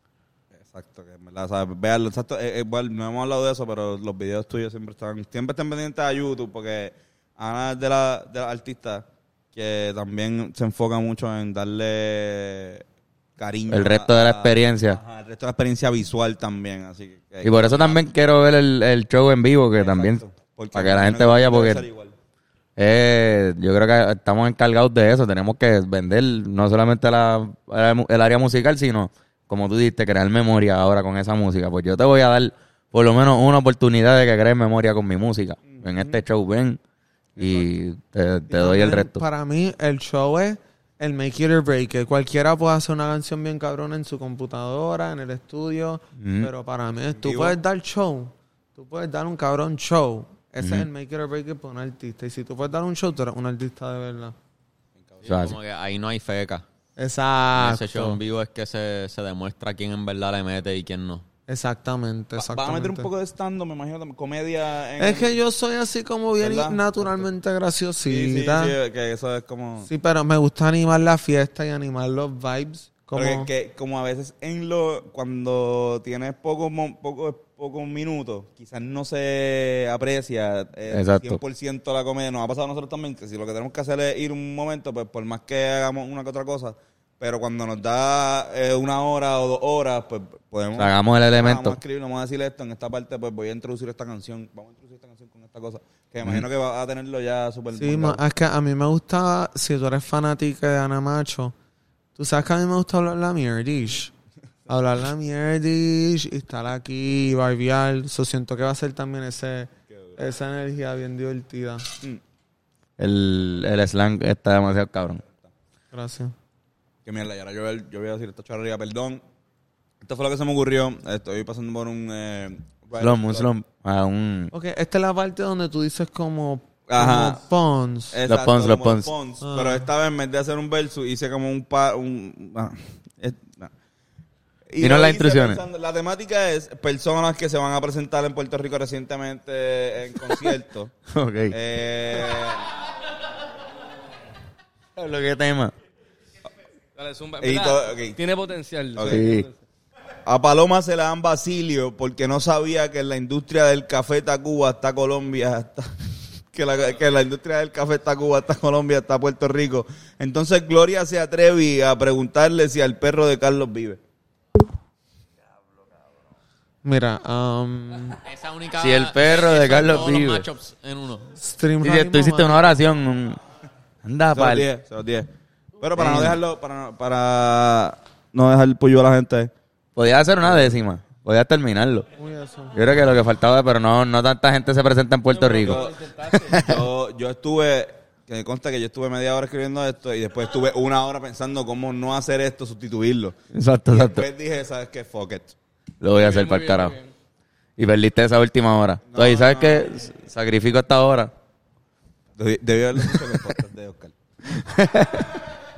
Exacto, que verdad, ¿sabes? Veanlo, exacto, eh, eh, bueno, no hemos hablado de eso, pero los videos tuyos siempre están, siempre están pendientes a YouTube, porque Ana es de la, de las artistas que también se enfoca mucho en darle cariño. El resto de la experiencia. Ajá, el resto de la experiencia visual también, así que... Y por eso también quiero ver el, el show en vivo, que también, Porque para que la gente vaya, porque igual. Eh, yo creo que estamos encargados de eso. Tenemos que vender no solamente la, el área musical, sino, como tú dijiste, crear memoria ahora con esa música. Pues yo te voy a dar por lo menos una oportunidad de que crees memoria con mi música. En este show, ven y te, te Y doy el resto. Para mí, el show es el make it or break it. Cualquiera puede hacer una canción bien cabrona en su computadora, en el estudio, pero para mí es, tú vivo. puedes dar show, tú puedes dar un cabrón show. Ese es el make it or break it para un artista. Y si tú puedes dar un show, tú eres un artista de verdad. Sí, como que ahí no hay feca. En Exacto. ese show en vivo es que se, se demuestra quién en verdad le mete y quién no. Exactamente, Va- exactamente. Vas a meter un poco de stand me imagino, comedia. En Es que yo soy así como bien ¿Verdad? naturalmente Sí, sí, graciosita. sí, Sí, que eso es como... pero me gusta animar la fiesta y animar los vibes. Como... Porque que, como a veces en lo cuando tienes pocos mo- pocos pocos minutos, quizás no se aprecia eh, Exacto. 100% la comedia. Nos ha pasado a nosotros también que si lo que tenemos que hacer es ir un momento, pues por más que hagamos una que otra cosa, pero cuando nos da eh, una hora o dos horas, pues podemos... Hagamos el elemento. Vamos a escribir, vamos a decir esto, en esta parte pues voy a introducir esta canción, vamos a introducir esta canción con esta cosa, que me imagino que va a tenerlo ya súper... Sí, es que a mí me gusta, si tú eres fanática de Ana Macho, tú sabes que a mí me gusta hablar la mierdish. hablar la mierdish y estar aquí y barbear. So, siento que va a ser también ese, esa energía bien divertida. El, el slang está demasiado cabrón. Gracias. Que mierda, y ahora yo, yo voy a decir esta charrería, perdón. Esto fue lo que se me ocurrió. Estoy pasando por un... Eh, Slum, un slum. Ah, un... Ok, esta es la parte donde tú dices como, Ajá. como Pons. Exacto, Los Pons, como Pons. Ah. Pero esta vez en vez de hacer un verso, hice como un... Pa, un ah, es- ah. Dinos lo las instrucciones. pensando- la temática es personas que se van a presentar en Puerto Rico recientemente en conciertos. Ok. eh, lo que tema. Dale, zumba. Y todo-. Tiene potencial. Sí. a Paloma se le dan Basilio porque no sabía que en la industria del café Tacuba está Colombia, está- que, la, que la industria del café está Cuba, está Colombia, está Puerto Rico. Entonces Gloria se atreve a preguntarle si al perro de Carlos vive. Mira, um, Esa única. Si el perro de Carlos vive. en uno. Stream Sí, Realismo tú hiciste una oración. un- Anda, Se los pal. dije, se los dije. Pero para no dejarlo, para, no- para no dejar el pollo a la gente. Podía hacer una décima. Podías terminarlo. Uy, eso. Yo creo que lo que faltaba, pero no, no tanta gente se presenta en Puerto Rico. Yo, yo, estuve, que me consta que yo estuve media hora escribiendo esto y después estuve una hora pensando cómo no hacer esto, sustituirlo. Exacto, Y exacto. después dije, ¿sabes qué? Fuck it. Lo voy a hacer para el carajo. Y perdiste esa última hora. Entonces, ¿sabes qué? Sacrifico esta hora. Debí, haberlo escuchado en el podcast de Oscar.